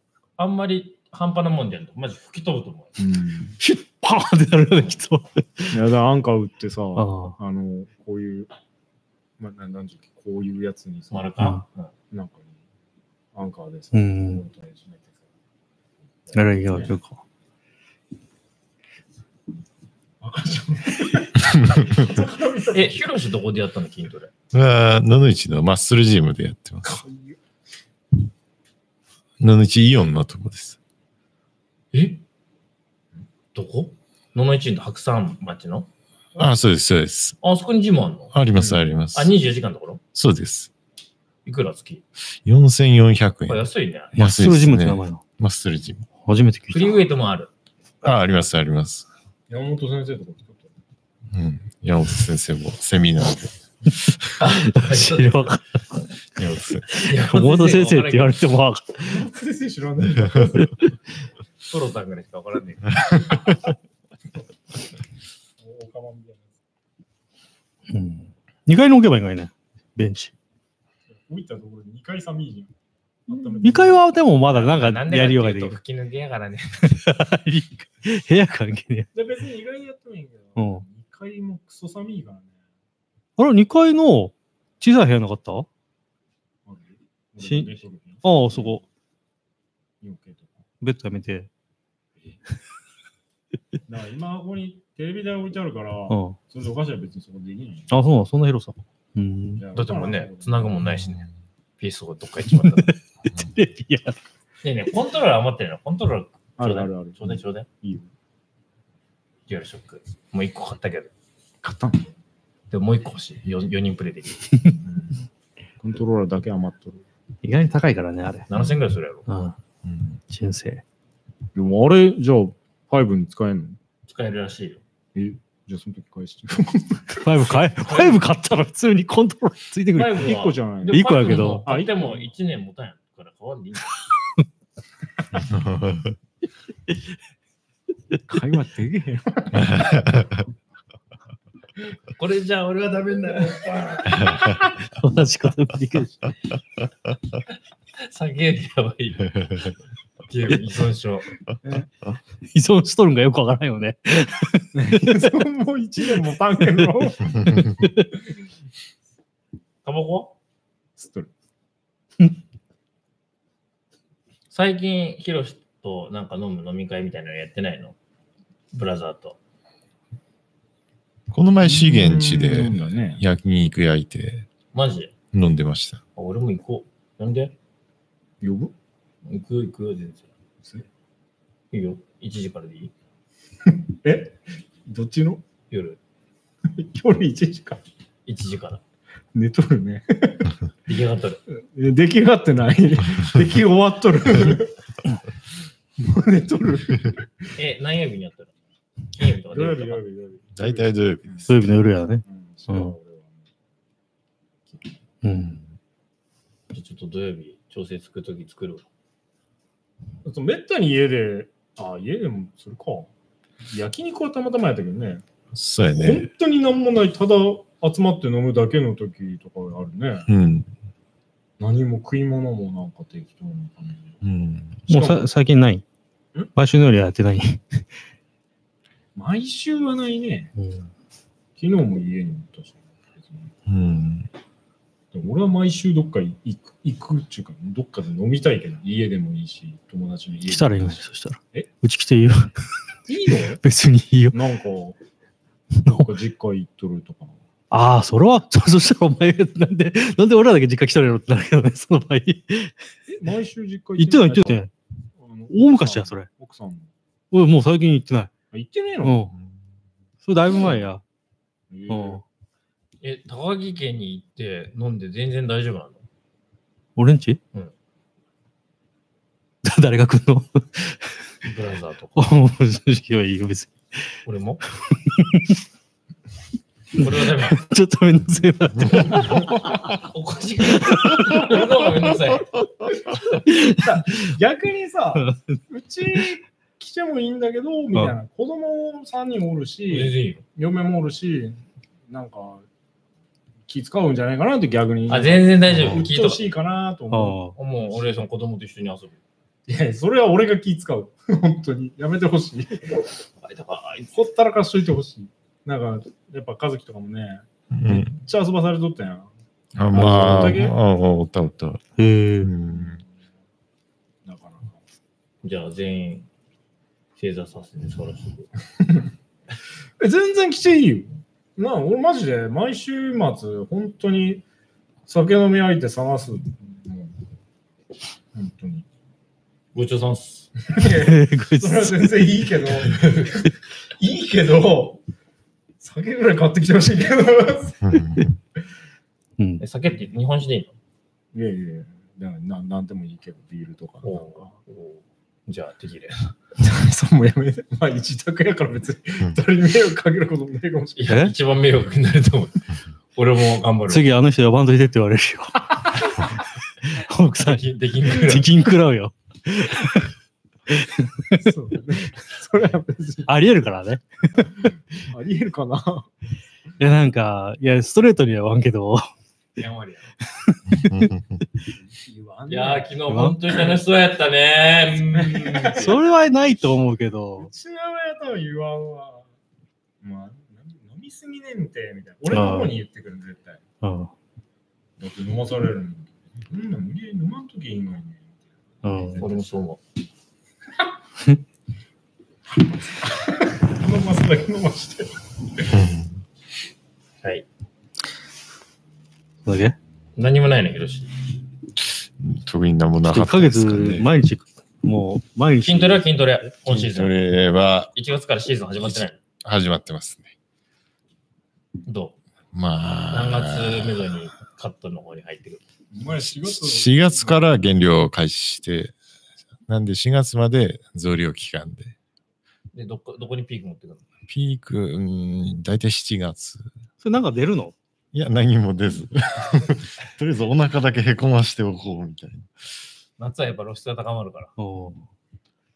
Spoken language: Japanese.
あんまり半端なもんじゃんと、マジ吹き飛ぶと思うよ。 うん。ヒュッ パーンってなるよね、きっと。いやだ、アンカー打ってさ、ああの、こういう、まあ、ななんじゅうっけこういうやつにさ、丸か。うんなんかね、アンカーでさ、うこんうやって締めてさあ。なるほど、か。え、ヒロシどこでやったの筋トレ。それは、野々市のマッスルジムでやってます。野々市イオンのとこです。えどこ野々市の白山町のあ、そうです、そうです。ああそこにジムあんのありまうす、んありますあ、。24時間のところそうです。いくら月あ4400円。安いね。マッスルジムって名安いですね前の。マッスルジム。初めて聞フ リーいウェイトもある。あ、あります、あります。山本先生とか作ったうん。山本先生もセミナーで。た。知らんかっ山本先た。 小本先生って言われれてもわかんない、山本先生知らない。トロさんぐらいしかわからねえから。おかまみたいうん、2階に置けばいいのにね、ベンチ。な。置いたところで2回寒いじゃん。 2階はでもまだ なんかやりようができなんでるか。っていうと吹き抜けやからね。部屋関係ねえ。で別に意外にやってもいいけど、うん2階もクソ寒いからね。あれ、2階の小さい部屋なかったああ、しそこ。ベッドやめて。だから今ここにテレビ台置いてあるから、うん。あ、それでお菓子は別にそこできない。そうなの、そんな広さ。うん。だってもうね、繋ぐもんない しね。生。ピースをどっか行っちまった。ねテレビや。えねえ、コントローラー余ってるのコントローラーあるあるある。ちょうだいちょうだい。いいよ。デュアルショック。もう1個買ったけど。買ったのでももう1個欲しい。4, 人プレイできる。コントローラーだけ余っとる。意外に高いからね、あれ。 7000ぐらいするやろ。うん。うん人生。でもあれ、じゃあ、5に使えんの使えるらしいよ。え、じゃあその時返して。 5買え、5買ったら普通にコントロールついてくる。 1個じゃないいい子やけどあ、でも1年もたんやから変わんでいいんだよ。会話でけへん。これじゃあ俺はダメにな る。同じことできる。叫んでやばいよ。ゲーム依存症。依存しとるんがよくわからんよね。もう1年もパンケの。タバコ吸っとる。最近、ヒロシとなんか飲む飲み会みたいなのやってないのブラザーと。この前、資源地うでんだね。焼肉焼いてマジ飲んでました。あ俺も行こう。なんで呼ぶ行くよ行くよ、全せ然。いいよ。1時からでいいえどっちの夜。距離1時間。 1時から。寝とるね。出来上がっとる。え出来上がってない。出来終わっとる。もう寝とる。え、何曜日にやったの金曜日とか土土曜曜日と日、土か曜日、土曜日。大体土曜日です。そういうの夜やね。うん。そう俺はうん。じゃあちょっと土曜日調整つくとき作るわ。そうめったに家でああ、家でもそれか。焼肉はたまたまやったけどね。そうやね。本当になんもない、ただ集まって飲むだけの時とかあるね。うん。何も食い物もなんか適当な感じで。もうん。うしかもさ最近ない買収のりはやってない。毎週はないね。うん昨日も家におったし。別にうん。でも俺は毎週どっか行く行くっていうか、どっかで飲みたいけど、家でもいいし、友達の家でも来たらいいのに、そしたら。えうち来ていいよ。 いいの別にいいよ。なんか、なんか実家行っと るとか。ああ、それは、 そそしたらお前、なんで、なんで俺らだけ実家来たらやろってなるけどね、その場合。毎週実家。行ってない、行ってないい。大昔や、それ。れ。奥さんも。俺もう最近行ってない。あ行ってねえうのん。それだいぶ前や。へえうん。え、高木家に行って飲んで全然大丈夫なの俺んちうん。だ 誰が来んの ブラザーとか。もう正直はいいよ、別に。俺 も俺はダちょっとめんどくせえな。メ。おかし いから。俺の方がめんどくさい。逆 にさ、うち来てもいいんだけど、みたいな。子供3人お全然るし、いいよ。嫁もおるし、なんか、気使うんじゃないかなって逆に。あ、全然大丈夫。うん聞い鬱と陶かしいかなと思あう。あ。もう俺、その子供と一緒に遊ぶ。いや、それは俺が気使う。 本当に。やめてほしい。あだからあいつほったらかしといてほしい。なんか、やっぱ和樹とかもね、うん。めっちゃ遊ばされとったやん。あ、まあ、ああそんだけあ、おったおった。へえう。ん。なかなか。じゃあ全員正座させてそらしてくえ、全然来ていいよ。なあ、俺マジで毎週末、本当に酒飲み相手探す。もう本当に。ごちそうさんっす。 こいそれはつ全然いい けど、いいけど、酒ぐらい買ってきてほしいけど。いうんうんえ、酒って日本酒でいいやいやいやなな、なんでもいいけど、ビールとかのなんか。おじゃあ、できる。そうもやめて。まあ、自宅やから別にうん誰に迷惑かけることもないかもしれいや、え一番迷惑になると思う。俺も頑張る。次あの人呼ばんといてって言われるよ。奥さんで、きできんくらいチキン食らうよ。ない。そうねそれは別に。ありえるからね。ありえるかな。いや、なんか、いや、ストレートには言わんけど、やんわりや言わいやー、昨日本当に楽しそうやったね。うんそれはないと思うけうど、ちの親とは言わんわ。まあ、飲飲みすぎねんて、みたいな。俺の方に言ってくる、絶対。うん。だって飲まされるのに。そんなん無理やり飲まんときゃいいのに。うん。俺もそう思飲ませだけ飲まして。う。はい。それだけ何もないの、ヒロシ。特になんもなか1ったヶです月か、ね。、毎日、もう、毎日。筋トレは筋トレ。今シーズそン。れは1月からシーズン始まってない。始まってますね。どうまあ、何月目処にカットの方に入ってくる。お前仕事4月から減量を開始して、なんで4月まで増量期間で、で、どこどこにピーク持ってくるピーク、うん、大体7月。それなんか出るのいや、何も 出ず。とりあえずお腹だけへこましておこうみたいな。の夏はやっぱ露出が高まるから。うん。